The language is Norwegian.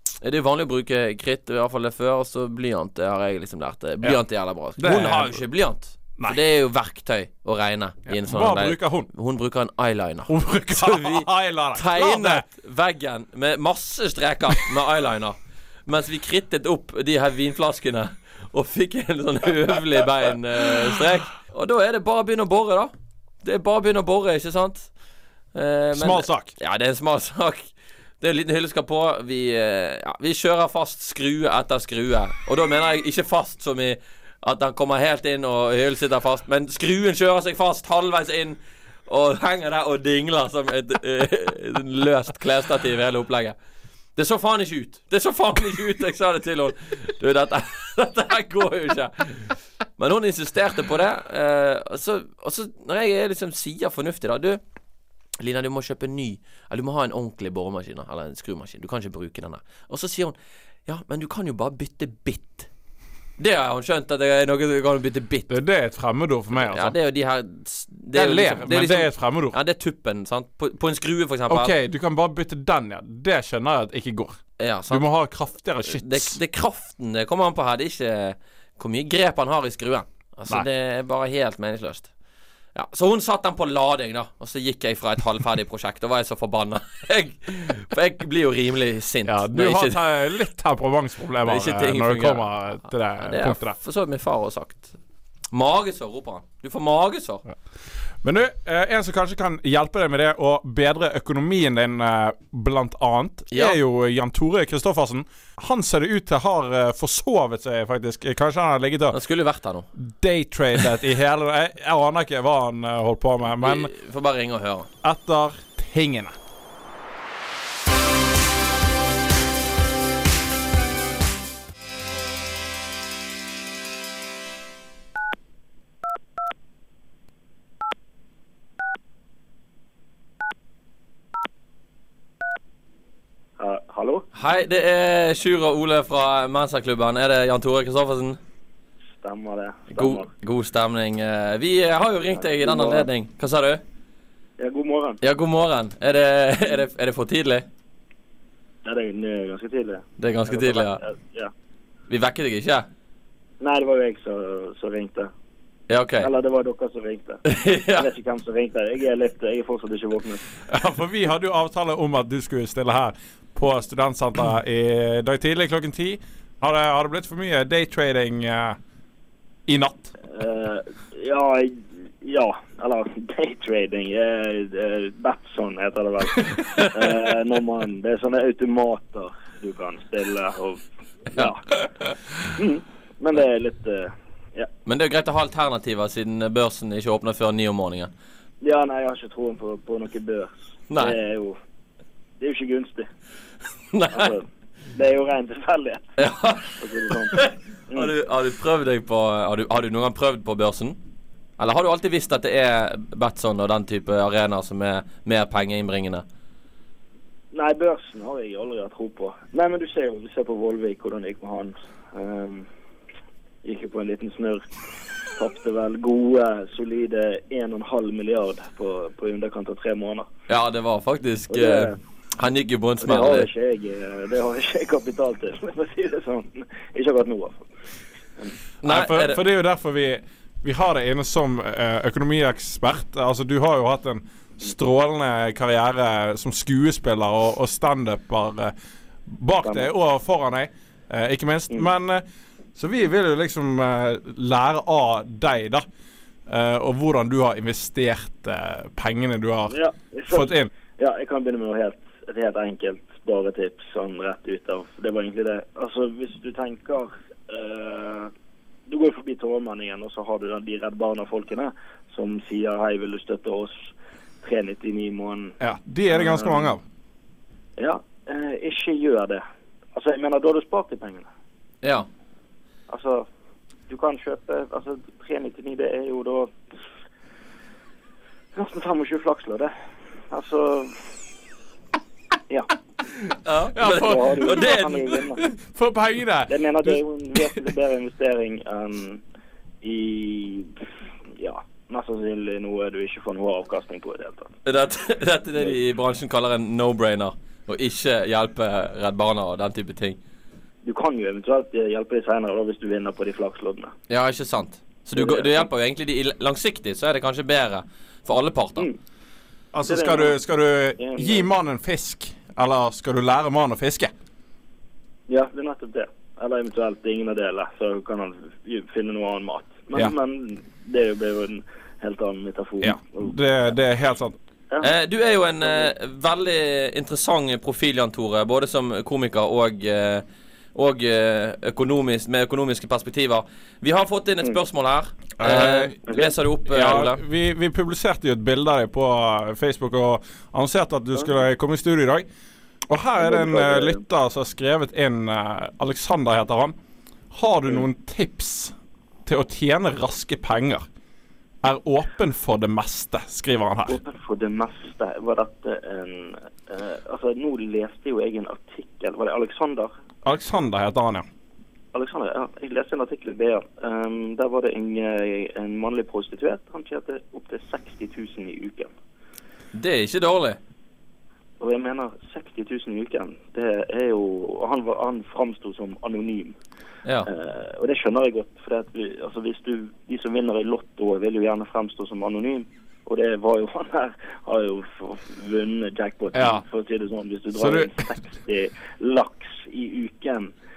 Det er jo vanlig å bruke kritt, i hvert fall det før, og så blyant. Det har jeg liksom lært. Blyant er jævla bra. er- Hun har jo ikke blyant. Nei. For det er jo verktøy å regne i en sånn Hva leir. bruker hun? Hun bruker en eyeliner. Hun bruker vi eyeliner. Klart det. tegnet veggen med masse streker med eyeliner. Mens vi krittet opp de her vinflaskene og fikk en sånn høvelig beinstrek. Og da er det bare å begynne å bore, da. Det er bare å begynne å bore, ikke sant? Eh, men- Smal sak. Ja, det er en smal sak. Det er en liten hylle skal på. Vi, eh, ja, vi kjører fast skrue etter skrue. Og da mener jeg ikke fast som i at den kommer helt inn og hyllen sitter fast, men skruen kjører seg fast halvveis inn og henger der og dingler som et eh, et løst klesstativ i hele opplegget. Det så faen ikke ut. Det så faen ikke ut, jeg sa det til henne. Du, dette, dette her går jo ikke. Men hun insisterte på det. eh, og, så, og så, når jeg liksom sier fornuftig, da Du, Lina, du må kjøpe en ny Eller du må ha en ordentlig boremaskin, da, eller en skrumaskin. Du kan ikke bruke denne. Og så sier hun Ja, men du kan jo bare bytte bitt. Det har hun skjønt, at det er noe du kan bytte bitt. Det, det er et fremmedord for Ja, meg, altså. det er jo de her Det Jeg jo ler, liksom- men det liksom- er et fremmedord. Ja, det er tuppen, sant. På, på en skrue, for eksempel. OK, du kan bare bytte den, ja. Det skjønner jeg at ikke går. Ja, Du sant? må ha kraftigere skyts. Det, det er kraften det kommer an på her. Det er ikke hvor mye grep han har i skruen. Altså, Nei. det er bare helt meningsløst. Ja, så hun satte den på lading, da. Og så gikk jeg fra et halvferdig prosjekt. Da var jeg så forbanna. Jeg, for jeg blir jo rimelig sint. Ja, du når har ikke- te- litt Det temperamentsproblemer er ikke eh, ting når det fungerer. kommer til det det er punktet der. for så vidt min far har sagt. Magesår, roper han. Du får magesår. Men du, eh, en som kanskje kan hjelpe deg med det og bedre økonomien din, eh, blant annet, Ja. er jo Jan Tore Kristoffersen. Han ser det ut til har eh, forsovet seg, faktisk. Eh, Kanskje han har ligget og Han skulle jo vært her nå. daytradet i hele jeg, jeg aner ikke hva han eh, holdt på med, men Vi får bare ringe og høre. etter tingene. Ha- Hallo? Hei, det er Sjur og Ole fra Mensa-klubben. Er det Jan Tore Kristoffersen? Stemmer det. Stemmer. God, god stemning. Eh, Vi eh, har jo ringt deg i den anledning. Hva sa du? Ja, god morgen. Ja, god morgen. Er det, er det, er det for tidlig? Ja, det er jo eh, ganske tidlig. Det er ganske tidlig, ja. ja. Vi vekket deg ikke? Nei, det var jo jeg som som ringte. Ja, OK. Eller det var dere som ringte. Ja. Jeg vet ikke hvem som ringte. Jeg er, litt, jeg er fortsatt ikke våknet. Ja, for vi hadde jo avtale om at du skulle stille her på Studentsenteret i dag tidlig klokken ti. Har det, har det blitt for mye daytrading eh, i natt? Eh, ja, jeg- ja. Eller daytrading. Uh, Batson heter det vel. Eh, når man, det er sånne automater du kan stille og Ja. Mm. Men det er litt eh, Men det er jo greit å ha alternativer siden børsen ikke åpner før ni om morgenen. Ja, nei, jeg har ikke troen på, på noe børs. Nei. Det er jo Det er jo ikke gunstig. Nei. Altså, det er jo ren tilfeldighet. Ja. for å si det sånn. Har du, har du prøvd deg på har du, har du noen gang prøvd på børsen? Eller har du alltid visst at det er Batson og den type arenaer som er mer pengeinnbringende? Nei, børsen har jeg aldri hatt tro på. Nei, men du ser jo du ser på Vollvik hvordan det gikk med han. Ehm, gikk jo på en liten snurr. Tapte vel gode, solide 1,5 milliard på, på i underkant av tre måneder. Ja, det var faktisk Og det- eh, Han gikk jo på en Det har smell. ikke jeg, eh, det har ikke jeg kapital til, for å si det sånn. Ikke akkurat nå, i hvert fall. Nei, Nei, for, er det... det- for det er jo derfor vi, vi har deg inne som eh, økonomiekspert. Altså, du har jo hatt en strålende karriere som skuespiller og, og standuper eh, bak Stemmer. deg og foran deg, eh, ikke minst. Men eh, så vi vil jo liksom eh, lære av deg, da. eh, og hvordan du har investert eh, pengene du har Ja, jeg skjønner. fått inn. Ja, jeg kan begynne med noe helt, et helt enkelt sparetips sånn rett ut av. Det var egentlig det. Altså, hvis du tenker eh, Du går jo forbi Tårnmenningen, og så har du den- de Redd Barna-folkene som sier hei, vil du støtte oss? 399 i måneden. Ja, De er det ganske mange av. Ja, eh, ikke gjør det. Altså, jeg mener, da har du spart de pengene. Ja. Altså, du kan kjøpe Altså, 399, det er jo da nesten 25 flakslår, det. Altså Ja. Ja, Men- Da har du, og det, da kan du vinne. For pengene! Jeg mener det er jo en vesentlig bedre investering enn i ja, mest sannsynlig noe du ikke får noe avkastning på i det hele tatt. dette, dette er det de i bransjen kaller en no-brainer. Å ikke hjelpe Redd Barna og den type ting. Du kan jo eventuelt hjelpe deg senere da, hvis du vinner på de flaksloddene. Ja, ikke sant? Så du, går- du hjelper jo egentlig de i- langsiktig, så er det kanskje bedre for alle parter. Mm, Altså, Det er skal det. du, skal du gi mannen fisk, eller skal du lære mannen å fiske? Ja, det er nettopp det. Eller eventuelt ingen av delene, så kan han jo finne noe annen mat. Men, Ja. men det er jo- blir jo en helt annen metafor. Ja, Og- det, det er helt sant. Eh, du er jo en eh, veldig interessant profil, Jan Tore, både som komiker og eh, og eh, økonomisk, med økonomiske perspektiver. Vi har fått Mm. inn et spørsmål her. Eh, leser du opp, eh, Ja, Ole? vi, vi publiserte jo et bilde av deg på eh, Facebook og annonserte at du skulle komme i studio i dag. Og her er det en eh, lytter som har skrevet inn eh, Alexander heter han. Har du noen tips til å tjene raske penger? Er åpen for det meste, skriver han her. Åpen for det meste var dette en eh, Altså, nå leste jo jeg en artikkel Var det Alexander? Alexander heter han, ja. Alexander, ja, jeg leste en artikkel i BA. Ehm, der var det en, eh, en mannlig prostituert. Han tjente opptil 60 000 i uken. Det er ikke dårlig. Og jeg mener 60 000 i uken, det er jo Han, var- han framsto som anonym. Ja. Eh, og det skjønner jeg godt. For altså, hvis du, de som vinner i Lotto, vil jo gjerne fremstå som anonym. Og det var jo han her har jo f- vunnet jackpoten, Ja. for å si det sånn. Hvis du Så drar du- inn 60 laks i uken